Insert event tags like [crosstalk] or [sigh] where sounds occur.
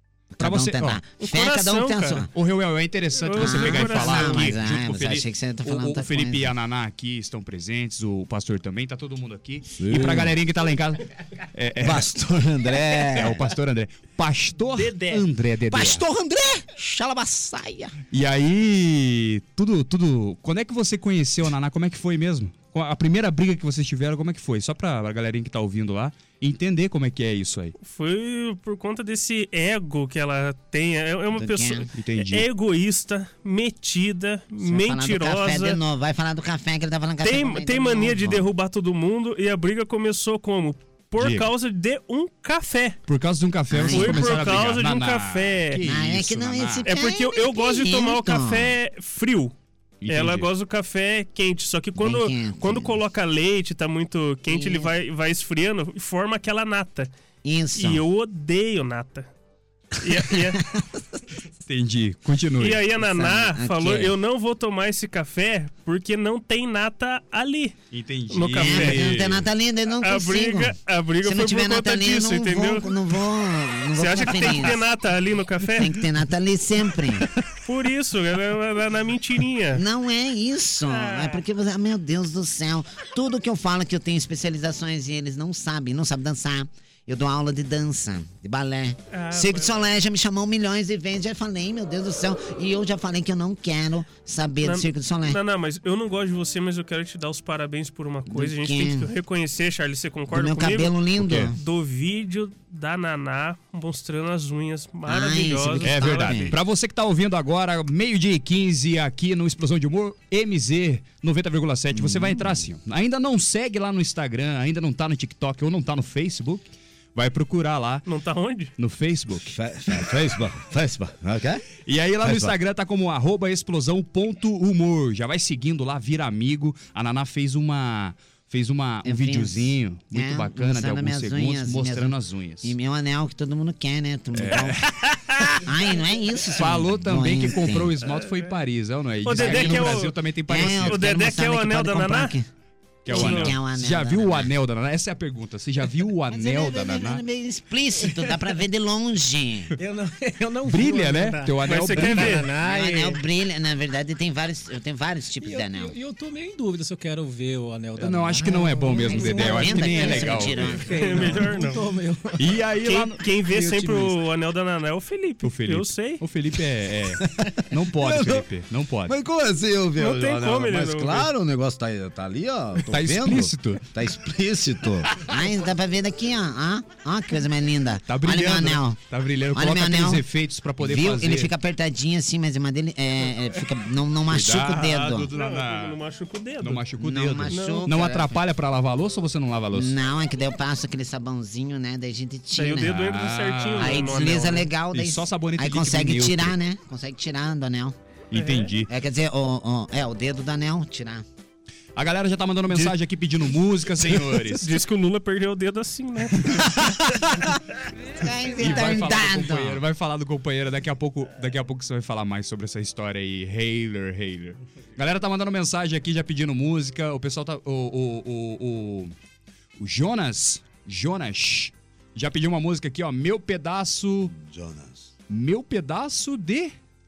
Pra Cada um você- tem- ó, ah, o fé, cada um coração, tem a cara. sua. Ô, Reuel, é interessante Ah, você pegar e falar não, aqui mas, ah, junto com o mas Felipe. achei que você tá O- falando o, outra Felipe coisa. e a Naná aqui estão presentes, o pastor também, tá todo mundo aqui. E pra galerinha que tá lá [laughs] em casa, é, é- Pastor André. é o pastor André. Pastor André Dedé. Pastor André! Xalabassaia! E aí, tudo, tudo. Quando é que você conheceu a Naná? Como é que foi mesmo? Com A primeira briga que vocês tiveram, como é que foi? Só pra a galerinha que tá ouvindo lá entender como é que é isso aí. Foi por conta desse ego que ela tem. É é uma Do pessoa quê? Entendi. é egoísta, metida, Vai falar do café de mentirosa. novo, Vai falar do café que ele tá falando café com Tem, leite tem mania de novo. derrubar todo mundo e a briga começou como? Por Diga. causa de um café. Por causa de um café, vocês Foi por começaram a brigar. causa de um Naná, café. Que Ah, é isso, que não, Naná. esse- É porque eu, Ai, eu gosto de tomar o querido. café frio. Entendi. Ela gosta do café quente, só que quando, Bem quente. quando coloca leite, tá muito quente, ele Isso. vai, vai esfriando e forma aquela nata. Isso. E eu odeio nata. E, a- e é a- Entendi. Continue. e aí a Naná Aqui. falou: é. Eu não vou tomar esse café porque não tem nata ali. Entendi. No É, café. mas não tem nada linda, eu não A consigo. briga, a briga Se não foi tiver por conta nata linda, disso, eu não entendeu? vou, não vou, não vou Você acha ficar que feliz. tem que ter nata ali no café? Tem que ter nata ali sempre. Por isso, é, ela- ela- ela- na mentirinha. Não é isso. É porque você. ah, Meu Deus do céu. Tudo que eu falo é que eu tenho especializações e eles não sabem, não sabem dançar. Eu dou aula de dança, de balé. Ah, Cirque du Soleil já me chamou milhões de vezes. Já falei, meu Deus do céu. E eu já falei que eu não quero saber do Cirque du Soleil. Não, não, mas eu não gosto de você, mas eu quero te dar os parabéns por uma coisa. A gente quê? tem que reconhecer, Charles, você do concorda meu comigo? cabelo lindo. Do vídeo da Naná mostrando as unhas Ai, maravilhosas. esse É Fala verdade. bem. Pra você que tá ouvindo agora, meio-dia e 15 aqui no Explosão de Humor, MZ 90,7, você vai entrar assim. ó. Ainda não segue lá no Instagram, ainda não tá no TikTok ou não tá no Facebook, vai procurar lá Não tá onde? no Facebook. Fe- fe- Facebook, Facebook, ok? E aí lá no Vai, Instagram tá como arroba explosão.humor. Já vai seguindo lá, vira amigo. A Naná fez uma... Fez uma, um Eu fiz. videozinho muito É, bacana de mostrando alguns minhas segundos unhas, mostrando minhas- as unhas. E meu anel que todo mundo quer, né? Tu- [laughs] Ai, não é isso, senhor. Falou também que Doente. comprou o esmalte foi em Paris, é ou não é? E Ô, diz Dedé, aqui que no é o- Brasil também tem eu parecido. quero Dedé mostrar que é o onde anel pode da comprar Naná? aqui. Que é o Sim, anel. que é o anel Já da viu o Naná. anel da Naná? Essa é a pergunta. Você já viu o Mas ele anel é da meio- Naná? meio explícito, dá pra ver de longe. [laughs] Eu não, [laughs] eu não vi Brilha, o né? anel da- Teu Mas anel você quer brilha. ver? O Naná anel brilha, na verdade tem vários, eu tenho vários tipos E de eu, anel. eu, eu tô meio em dúvida se eu quero ver o anel da Eu é, não, acho [laughs] que né? não é bom mesmo, Mas é uma Dedé. Eu acho que lenda nem é que esse legal. mentiroso. É melhor não. Tô meio. E aí lá... Quem, no- quem vê Meio sempre otimista. o anel da Naná é o Felipe. O Felipe. Eu sei. O Felipe é... é- Não pode, Não, não. Felipe. Não pode. Mas como assim, eu vi? Não tem como ele Mas não- claro, o negócio tá, aí- tá ali, ó. tô Tá vendo. explícito. Tá explícito. Ai, dá pra ver daqui, ó. ó. Ó, que coisa mais linda. Tá brilhando. Olha meu anel. Tá brilhando. Olha Coloca meu aqueles anel. efeitos pra poder Viu? fazer. Ele fica apertadinho assim, mas é uma dele... é, é, fica, não, não machuca o Cuidado, dedo. Não, Naná. não machuca o dedo. Não machuca o Não dedo. machuca. Não atrapalha pra lavar a louça ou você não lava a louça? Não, é que daí eu passo aquele sabãozinho, né? Daí a gente tira. Daí o dedo entra Ah. certinho. Aí no desliza anel, né? legal, E daí só sabonete aí líquido consegue neutro. tirar, né? Consegue tirar do anel. Entendi. É, quer dizer, o, o- é, o dedo do anel, tirar. A galera já tá mandando mensagem aqui pedindo música, [laughs] senhores. Diz que o Lula perdeu o dedo assim, né? [laughs] Ai, E vai falar, do dando. companheiro, vai falar do companheiro, daqui a pouco, daqui a pouco você vai falar mais sobre essa história aí, Hailer, Hailer. Galera tá mandando mensagem aqui já pedindo música, o pessoal tá o o, o, o- o Jonas, Jonas já pediu uma música aqui, ó, meu pedaço, Jonas. meu pedaço de